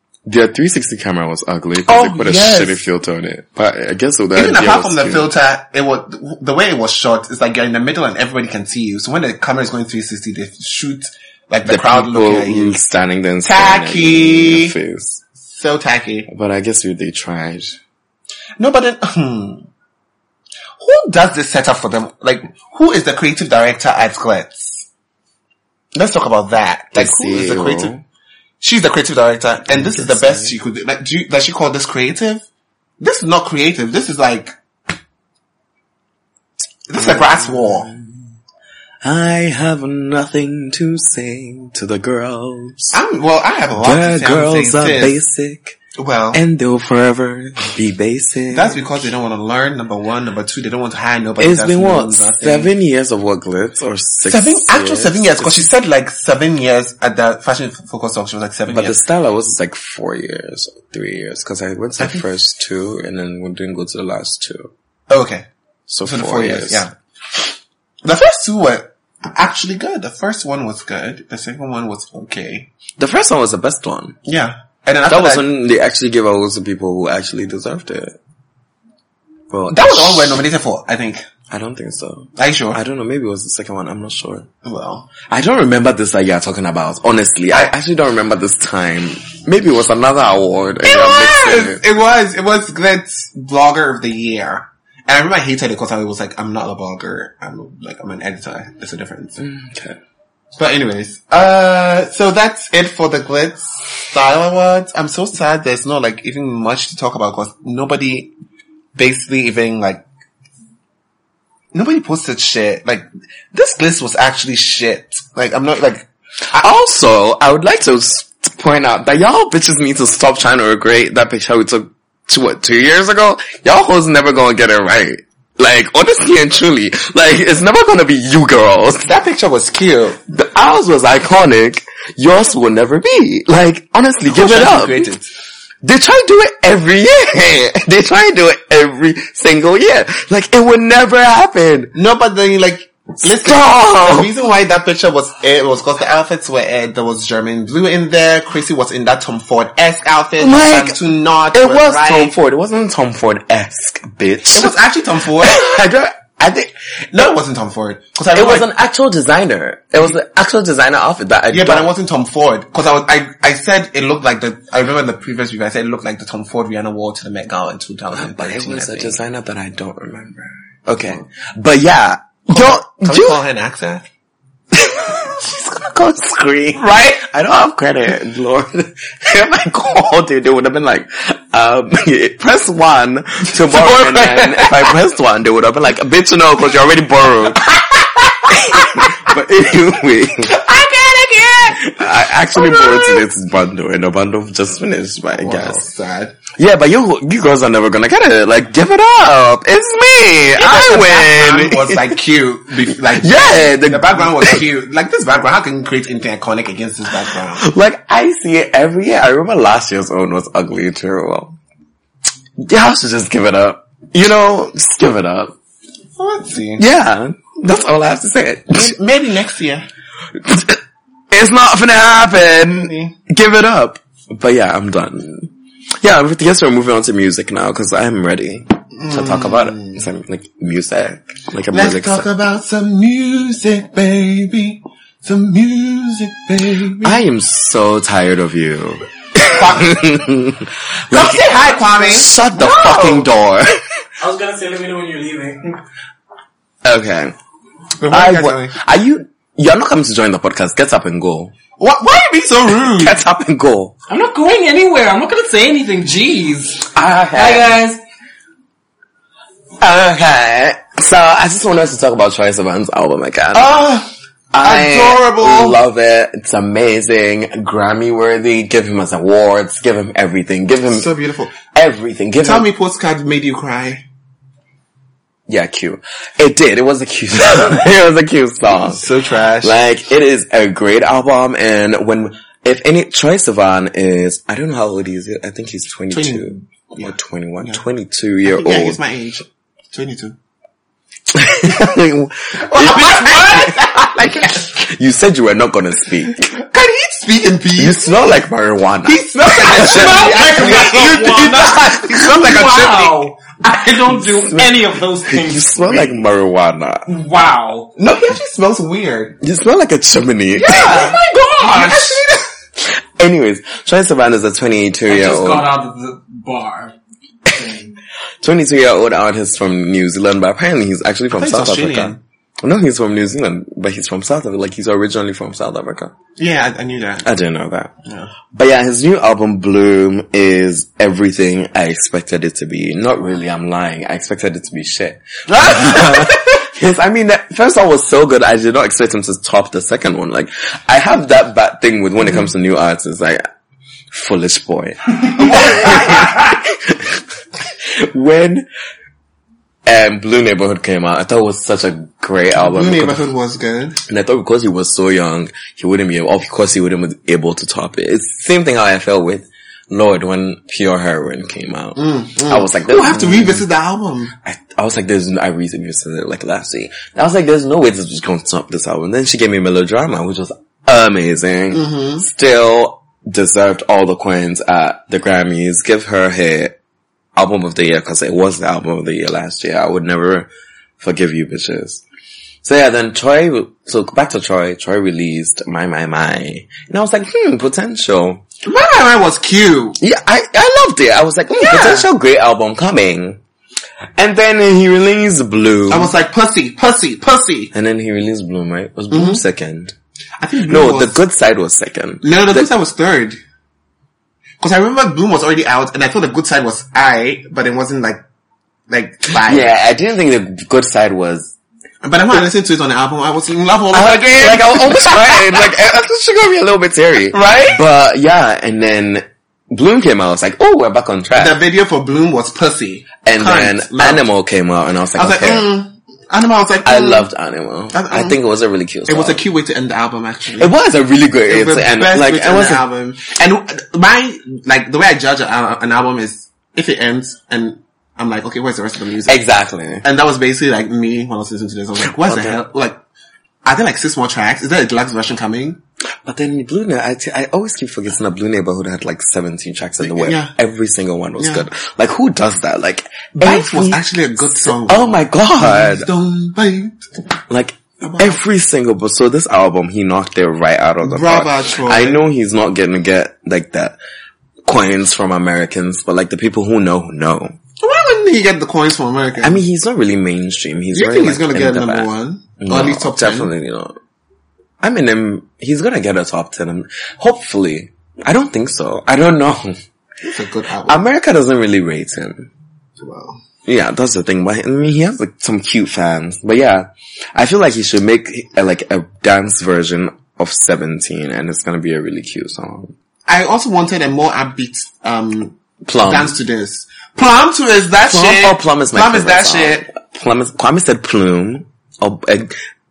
Their 360 camera was ugly because Oh, they put a yes. shitty filter on it. But I guess so that Even idea apart was from the cute. filter, it was the way it was shot. It's like you're in the middle and everybody can see you. So when the camera is going 360, they shoot like the, the crowd people looking at you. standing there and staring at you in the Tacky. face. So tacky. But I guess you- they tried. No, but then hmm. who does this setup for them? Like, who is the creative director at Glitz? Let's talk about that. Like, The who is the CEO. creative? She's the creative director, and this is the guess best so. she could. do. Like, do you, does she call this creative? This is not creative. This is like this is a grass Mm. wall. I have nothing to say to the girls. I'm well. I have a lot to The say. I'm girls are saying, sis, basic Well, and they'll forever be basic. that's because they don't want to learn. Number one, number two, they don't want to hire nobody. it's that been what, knows nothing. seven years of work glitz or six Seven, years? actual seven years, because she said like seven years at the fashion focus talk. She was like seven But the years. style I was like four years, or three years, because I went to I the think- first two and then we didn't go to the last two. Oh, okay, So so four, the four years. years. Yeah, the first two were actually good. The first one was good. The second one was okay. The first one was the best one. Yeah, and then after That was that, when they actually gave awards to people who actually deserved it. Well, that was Oh. all we're nominated for. I think. I don't think so. Are you sure? I don't know. Maybe it was the second one. I'm not sure. well, I don't remember this that you're talking about. Honestly, I actually don't remember this time. Maybe it was another award. and I'm mixing it was it was Glitz blogger of the year. And I remember I hated it because I was like, I'm not a blogger. I'm like, I'm an editor. There's a difference. it. Mm, Okay. But anyways, uh, so that's it for the Glitz Style Awards. I'm so sad there's not like even much to talk about because nobody basically even like, nobody posted shit. Like, this Glitz was actually shit. Like, I'm not like, Also, I would like to s- to point out that y'all bitches need to stop trying to regret that picture we took two, what, two years ago. Y'all hoes never gonna get it right. Like, honestly and truly, like, it's never gonna be you girls. that picture was cute. The, ours was iconic. Yours will never be. Like, honestly, give it up. Create it. They try to do it every year. they try to do it every single year. Like, it would never happen. No, but then like, listen. The Stop! reason why that picture was aired was because the outfits were aired. There was German blue in there. Chrissy was in that Tom Ford esque outfit. Like, to not. It was Tom Ford. It wasn't Tom Ford-esque, bitch. It was actually Tom Ford. I don't, I think, No, it wasn't Tom Ford. Because I It remember- was an actual designer. It was an actual designer outfit that I yeah, but don't- it wasn't Tom Ford. Because I was, I, I said it looked like the. I remember in the previous review. I said it looked like the Tom Ford Rihanna wore to the Met Gala in But it 2013. was I a think. designer that I don't remember. Okay, but yeah, don't Can we you? call her an actor? She's gonna go scream, right? I don't have credit, Lord. if I called you, they would have been like, um, press one to borrow, and then if I pressed one, they would have been like, bitch, no, because you already borrowed. but anyway. I Oh, got it. I actually bought today's bundle and the bundle just finished, but I guess. sad. Yeah, but you you girls are never gonna get it. Like, give it up. It's me. I background win. was like cute. Be- Like yeah, the, The background was cute. Like this background, how can you create anything iconic against this background? Like I see it every year. I remember last year's own was ugly too. Well, y'all should just give it up. You know, just give it up. Let's see. Yeah, that's all I have to say. Maybe next year. it's not gonna happen. Maybe. give it up. But yeah, I'm done. Yeah, I guess we're moving on to music now because I'm ready to talk about it. Some, like music, like a Let's music. talk se- about some music, baby. Some music, baby. I am so tired of you. Come say hi, Kwame. Shut the fucking door. I was gonna say let me know when you're leaving. okay. Why, I wa- are you? You're not coming to join the podcast. Get up and go. why, why are you being so rude? Get up and go. Hmm. I'm not going anywhere. I'm not gonna say anything. Jeez. Hi Okay. guys. Oh, Okay. So I just wanted to talk about Troye Sivan's album again. Ah, I Adorable. love it. It's amazing. Grammy worthy. Give him his awards. Give him everything. Give him So beautiful. everything. Give Tell him me postcard made you cry. Yeah, cute. It did. It was a cute song. it was a cute song. Oh, So trash. Like, it is a great album, and when, if any, Troy Sivan is, I don't know how old he is, I think he's 22 or 21, 22 year old. yeah, he's my age. 22. you said you were not gonna speak. Can he speak in You peace? smell like marijuana. He smells like a chimney. You did not. He smells like a chimney. Wow. I don't do any of those You things. smell like marijuana. Wow. No, he actually smells weird. You smell like a chimney. Oh my gosh! Anyways, Troy Sivan is a 22 year Just old. got out of the bar. 22 year old artist from New Zealand, but apparently he's actually from thought he's South Africa. Australian. No, he's from New Zealand, but he's from South Africa. Like he's originally from South Africa. Yeah, I, I knew that. I didn't know that. Yeah. But yeah, his new album Bloom is everything I expected it to be. Not really, I'm lying. I expected it to be shit. yes, I mean, that first one was so good, I did not expect him to top the second one. Like, I have that bad thing with when it comes to new artists, like, foolish boy. when, um, Blue Neighborhood came out, I thought it was such a great album. Blue It could- Neighborhood was good. and I thought because he was so young, he wouldn't be able, of course he wouldn't be able to top it. It's same thing how I felt with Lord when Pure Heroin came out. I was like, We'll have to revisit the album. I, I was like, there's, no, I revisited it like last week. I was like, there's no way this was going to top this album. Then she gave me Melodrama, which was amazing. Still deserved all the coins at the Grammys. Give her her album of the year because it was the album of the year last year. I would never forgive you bitches. So yeah, then Troy, so back to Troy, Troy released My My My. And I was like, hmm, potential. My My My was cute. Yeah, I, I loved it. I was like, hmm, potential great album coming. And then he released Blue. I was like, pussy, pussy, pussy. and then he released Bloom, right? Was Bloom second? I think Bloom No, Mm-hmm. was, the good side was second. no, the good side was third. Cause I remember Bloom was already out and I thought the good side was I, but it wasn't like, like bad. Yeah, I didn't think the good side was. But then when I listened to it on the album, I was in love all I over like, again. like I was almost crying. Like I, I thought she got me a little bit teary, Right? But yeah, and then Bloom came out. I was like, oh, we're back on track. the video for Bloom was pussy. and Cunt, then love. Animal came out, and I was like, I was like, okay. mm. Animal, I was like, I mm. loved Animal. I mm. think it was a really cute. It was a song. cute way to end the album actually. It was a really good. It was the and best like like, it was. the A, album. And my like the way I judge a, an album is if it ends and I'm like, okay, where's the rest of the music? exactly. and that was basically like me when I was listening to this. I was like, where's Okay. the hell? Like, are there like six more tracks? Is there a deluxe version coming? But then Blue Neighborhood, I t- I always keep forgetting that Blue Neighborhood had like 17 tracks in the web. Yeah. Every single one was Yeah. good. Like who does that? Like Bite was every- actually a good song. Oh my god. Don't bite. Like every single but so this album he knocked it right out of the Bravo, park. Troy. I know he's not gonna get like that coins from Americans, but like the people who know who know. Why wouldn't he get the coins from America? I mean he's not really mainstream. He's do you very, think he's like, gonna get in the number back. one? No, or at least top ten? definitely not. I mean, um, he's gonna get a top ten. um, Hopefully, I don't think so. I don't know. It's a good album. America doesn't really rate him. well. Yeah, that's the thing. But I mean, he has like some cute fans. But yeah, I feel like he should make a, like a dance version of Seventeen, and it's gonna be a really cute song. I also wanted a more upbeat um Plum. dance to this. Plum to is that Plum, shit. oh, Plum is my Plum is favorite that song. shit. Plum is, Kwame said Plume. Or, uh,